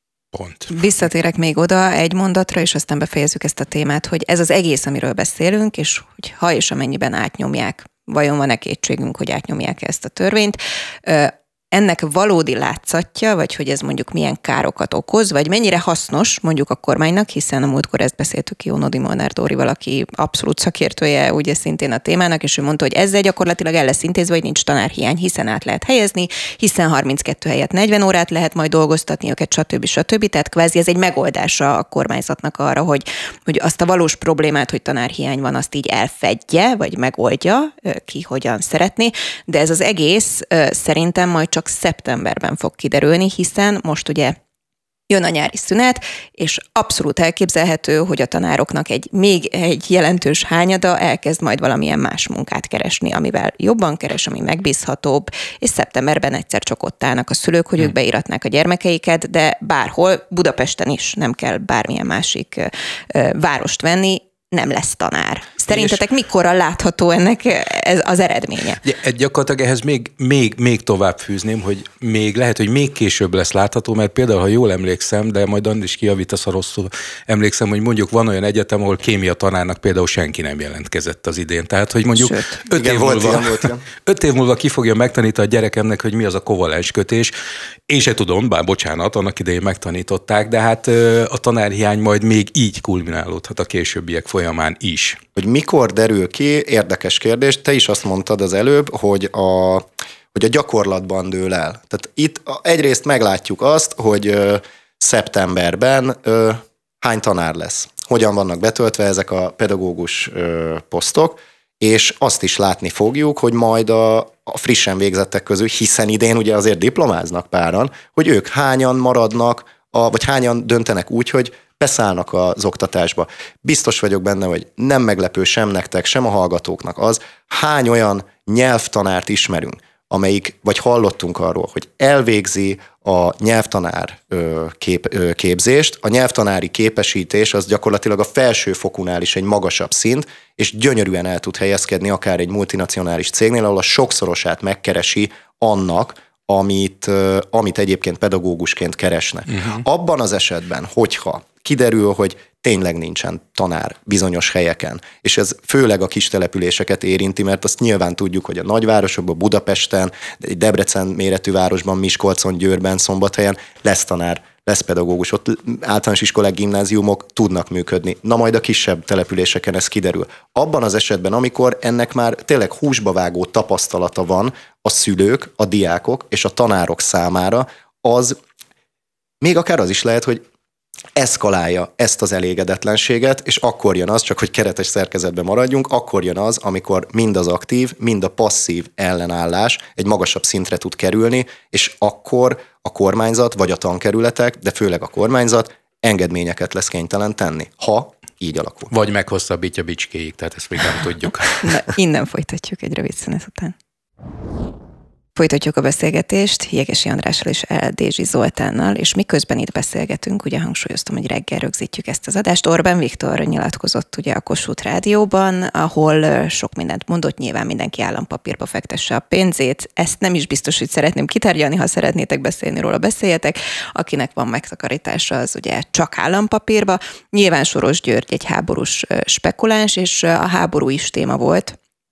Pont. Visszatérek még oda egy mondatra, és aztán befejezzük ezt a témát, hogy ez az egész, amiről beszélünk, és hogy ha és amennyiben átnyomják, vajon van-e kétségünk, hogy átnyomják ezt a törvényt, ennek valódi látszatja, vagy hogy ez mondjuk milyen károkat okoz, vagy mennyire hasznos mondjuk a kormánynak, hiszen a múltkor ezt beszéltük ki Nodi Molnár Dórival, aki abszolút szakértője ugye szintén a témának, és ő mondta, hogy ezzel gyakorlatilag el lesz intézve, hogy nincs tanárhiány, hiszen át lehet helyezni, hiszen 32 helyet 40 órát lehet majd dolgoztatni őket, stb. stb. Tehát kvázi ez egy megoldása a kormányzatnak arra, hogy, hogy azt a valós problémát, hogy tanárhiány van, azt így elfedje, vagy megoldja, ki hogyan szeretné, de ez az egész szerintem majd csak szeptemberben fog kiderülni, hiszen most ugye jön a nyári szünet, és abszolút elképzelhető, hogy a tanároknak egy még egy jelentős hányada elkezd majd valamilyen más munkát keresni, amivel jobban keres, ami megbízhatóbb, és szeptemberben egyszer csak ott állnak a szülők, hogy ők beíratnák a gyermekeiket, de bárhol, Budapesten is nem kell bármilyen másik várost venni, nem lesz tanár. Szerintetek mikorra látható ennek ez az eredménye? Egy gyakorlatilag ehhez még, még, még tovább fűzném, hogy még lehet, hogy még később lesz látható, mert például, ha jól emlékszem, de majd Andris kijavítasz, ha rosszul emlékszem, hogy mondjuk van olyan egyetem, ahol kémia tanárnak például senki nem jelentkezett az idén. Tehát, hogy mondjuk Sőt. öt, Igen, év volt múlva, volt ilyen. öt év múlva ki fogja megtanítani a gyerekemnek, hogy mi az a kovalens kötés. Én se tudom, bár bocsánat, annak idején megtanították, de hát a tanárhiány majd még így kulminálódhat a későbbiek folyamán is. Hogy mikor derül ki, érdekes kérdés, te is azt mondtad az előbb, hogy a hogy a gyakorlatban dől el. Tehát itt egyrészt meglátjuk azt, hogy ö, szeptemberben ö, hány tanár lesz, hogyan vannak betöltve ezek a pedagógus ö, posztok, és azt is látni fogjuk, hogy majd a, a frissen végzettek közül, hiszen idén ugye azért diplomáznak páran, hogy ők hányan maradnak, a, vagy hányan döntenek úgy, hogy beszállnak az oktatásba. Biztos vagyok benne, hogy nem meglepő sem nektek, sem a hallgatóknak az, hány olyan nyelvtanárt ismerünk, amelyik, vagy hallottunk arról, hogy elvégzi a nyelvtanár kép, képzést. A nyelvtanári képesítés az gyakorlatilag a felső fokunál is egy magasabb szint, és gyönyörűen el tud helyezkedni akár egy multinacionális cégnél, ahol a sokszorosát megkeresi annak, amit, amit egyébként pedagógusként keresne. Uh-huh. Abban az esetben, hogyha kiderül, hogy tényleg nincsen tanár bizonyos helyeken. És ez főleg a kis településeket érinti, mert azt nyilván tudjuk, hogy a nagyvárosokban, Budapesten, egy Debrecen méretű városban, Miskolcon, Győrben, Szombathelyen lesz tanár, lesz pedagógus, ott általános iskolák, gimnáziumok tudnak működni. Na majd a kisebb településeken ez kiderül. Abban az esetben, amikor ennek már tényleg húsba vágó tapasztalata van a szülők, a diákok és a tanárok számára, az még akár az is lehet, hogy eszkalálja ezt az elégedetlenséget, és akkor jön az, csak hogy keretes szerkezetben maradjunk, akkor jön az, amikor mind az aktív, mind a passzív ellenállás egy magasabb szintre tud kerülni, és akkor a kormányzat, vagy a tankerületek, de főleg a kormányzat engedményeket lesz kénytelen tenni, ha így alakul. Vagy meghosszabbítja bicskéig, tehát ezt még nem tudjuk. Na, innen folytatjuk egy rövid szünet után. Folytatjuk a beszélgetést Jegesi Andrással és Eldézsi Zoltánnal, és miközben itt beszélgetünk, ugye hangsúlyoztam, hogy reggel rögzítjük ezt az adást. Orbán Viktor nyilatkozott ugye a Kossuth Rádióban, ahol sok mindent mondott, nyilván mindenki állampapírba fektesse a pénzét. Ezt nem is biztos, hogy szeretném kitárgyalni, ha szeretnétek beszélni róla, beszéljetek. Akinek van megtakarítása, az ugye csak állampapírba. Nyilván Soros György egy háborús spekuláns, és a háború is téma volt